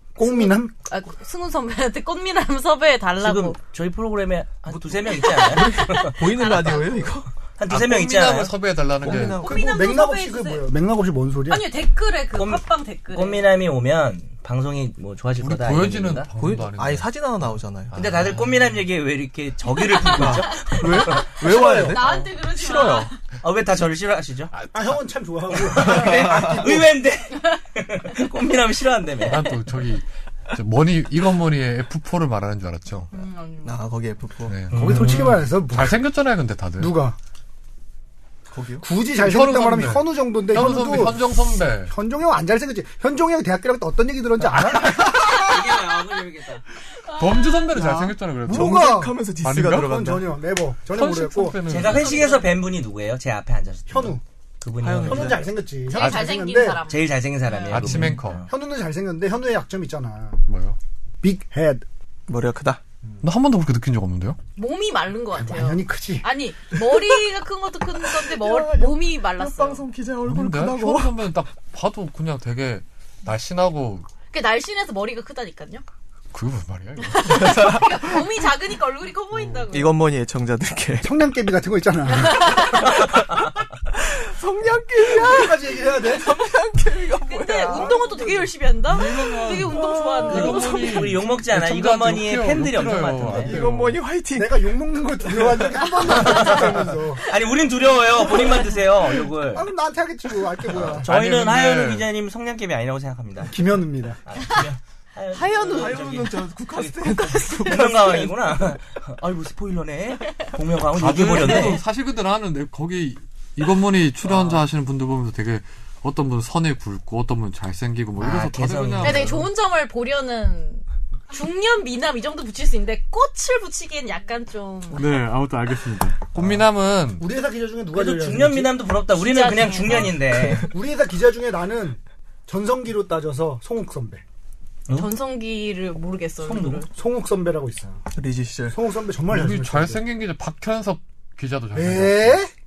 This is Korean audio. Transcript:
꽁미남? 아, 승훈 선배한테 꽃미남 섭외해달라고 지금 저희 프로그램에 한 두세 명 있지 않아요? 보이는 라디오예요, 이거? 한 두세 명 있지 않아요? 섭외해 달라는 게 꼽니다. 꽃미남 좀 맥락 없이 그게 섭외해주세요. 뭐예요? 맥락 없이 뭔 소리야? 아니요 댓글에 그 꽃- 팟빵 댓글에 꽃미남이 오면 방송이 뭐 좋아질 우리 거다. 보여지는 이런 얘기인가? 보이, 방법도 아닌데. 아예 사진 하나 나오잖아요. 근데 다들 꽃미남 얘기에 왜 이렇게 저기를 품고 있죠? 아, 왜 와야 돼? 나한테 그러지 싫어요. 아, 왜 다 저를 싫어하시죠? 아, 형은 참 좋아하고. 그래? 의외인데? 꽃미남 싫어한다며. 난 또 저기 저 머니 이건 머니의 F4를 말하는 줄 알았죠. 음. 아, 거기 F4. 네. 거기 솔직히 말해서 뭐- 잘 생겼잖아요, 근데 다들. 누가 거기요? 굳이 잘생겼다 현우 말하면 선배. 현우 정도인데 현우 선배, 현우도 현정 선배. 현종이 형안 잘생겼지. 현종이 형 대학교 때때 어떤 얘기 들었는지 알아? 범주 선배는 잘 생겼잖아요, 그래도. 정- 정색하면서 아닌가? 디스가 그건 들어간다. 전혀 네버 전혀 선식 모르겠고 선배는 제가 회식에서 뵌 분이 누구예요? 제 앞에 앉았을 때. 현우 그분이. 하연우. 현우. 현우는 잘생겼지. 제일 현우는 잘생긴 잘생겼는데 사람 제일 잘생긴 사람이에요. 아침 그분이. 앵커. 어. 현우는 잘생겼는데 현우의 약점 있잖아. 뭐요? 빅 헤드 머리가 크다. 나 한 번도 그렇게 느낀 적 없는데요? 몸이 마른 것 같아요 당연히 크지. 아니 머리가 큰 것도 큰 건데 머리, 몸이 말랐어요 기자 근데 현우 선배는 딱 봐도 그냥 되게 날씬하고 그 날씬해서 머리가 크다니까요 그게 무슨 말이야? 이거? 몸이 작으니까 얼굴이 커 보인다고 이건 뭐니 애청자들께. 성냥개비 같은 거 있잖아. 성냥개비야. 까지 얘기해야 돼. 근데 운동은 또 되게 열심히 한다 되게 운동 이건 좋아한다 뭐니? 우리 욕먹지 않아. 애청자한테 이건머니의 욕해요, 팬들이 욕해요. 엄청 안 돼요. 많던데. 이건 뭐니 화이팅. 내가 욕 먹는 걸 두려워한 적이 한 번도 없었다면서. 아니, 우린 두려워요. 본인만 드세요, 욕을. 아 그럼 나한테 하겠지 뭐 알게 뭐야. 저희는 아니, 근데- 하연우 기자님 성냥개비 아니라고 생각합니다. 김현우입니다. 하연우. 하연우는 저 국카스트. 공명가왕이구나. 아이고, 스포일러네. 공명가왕 다들 얘기해버렸네. 사실 근데 나는데 거기 이건머니 출연자 아. 하시는 분들 보면서 되게 어떤 분은 선에 굵고 어떤 분은 잘생기고 뭐 아, 이래서 다들 개성이. 그냥 근데 네, 되게 좋은 점을 보려는 중년 미남 이 정도 붙일 수 있는데 꽃을 붙이기엔 약간 좀 네 아무튼 알겠습니다. 꽃미남은 우리 회사 기자 중에 누가 그래도 제일 중년 잘생겼지? 미남도 부럽다. 우리는 진짜 그냥 중년. 중년인데. 우리 회사 기자 중에 나는 전성기로 따져서 송욱 선배. 전성기를 모르겠어. 송도. 요 송욱 선배라고 있어요. 리즈 시절. 송욱 선배 정말 여기 잘생겼어요. 네. 잘생긴 기자 박현섭 기자도 잘생겼어. 에?